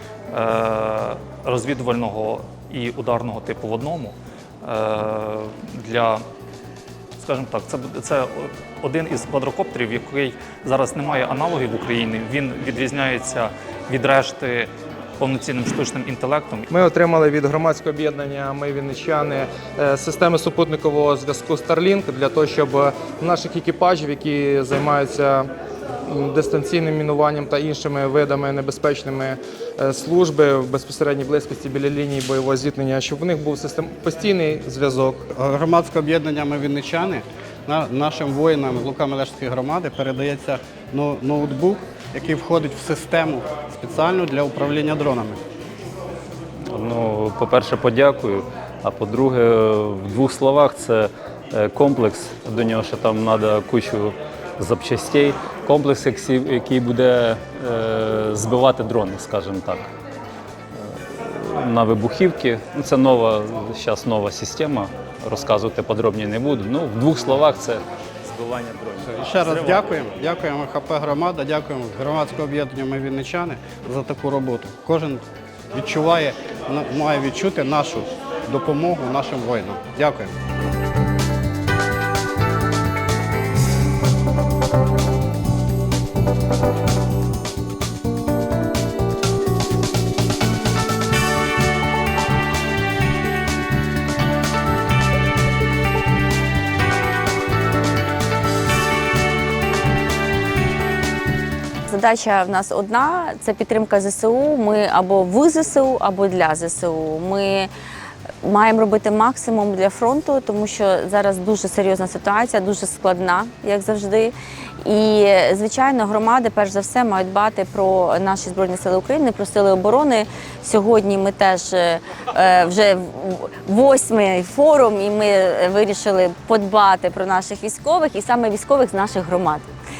розвідувального і ударного типу в одному для скажімо так, це, це один із квадрокоптерів, який зараз не має аналогів в Україні. Він відрізняється від решти повноцінним штучним інтелектом. Ми отримали від громадського об'єднання Ми Вінничани е, системи супутникового зв'язку Starlink для того, щоб наших екіпажів, які займаються дистанційним мінуванням та іншими видами небезпечними е, служби в безпосередній близькості біля лінії бойового зіткнення, щоб у них був систем постійний зв'язок. Громадське об'єднання Ми Вінничани на- нашим воїнам з Лука-Мелешської громади передається ноутбук, який входить в систему спеціальну для управління дронами. Ну, по-перше, подякую. А по-друге, в двох словах це е, комплекс. До нього ще там треба кучу запчастей. Комплекс, який- буде е, збивати дрони, скажімо так. Е, На вибухівки. Ну, Це нова, зараз нова система. Розказувати подробні не буду. Ну, в двох словах це збивання дронів. Ще раз дякуємо. Дякуємо ХП громада, дякуємо громадському об'єднання Ми Вінничани за таку роботу. Кожен відчуває, має відчути нашу допомогу нашим воїнам. Дякуємо. Задача в нас одна це підтримка ЗСУ. Ми або в ЗСУ, або для ЗСУ. Ми маємо робити максимум для фронту, тому що зараз дуже серйозна ситуація, дуже складна, як завжди. І звичайно, громади перш за все мають дбати про наші збройні сили України, про сили оборони. Сьогодні ми теж е, е, вже восьмий форум, і ми вирішили подбати про наших військових і саме військових з наших громад.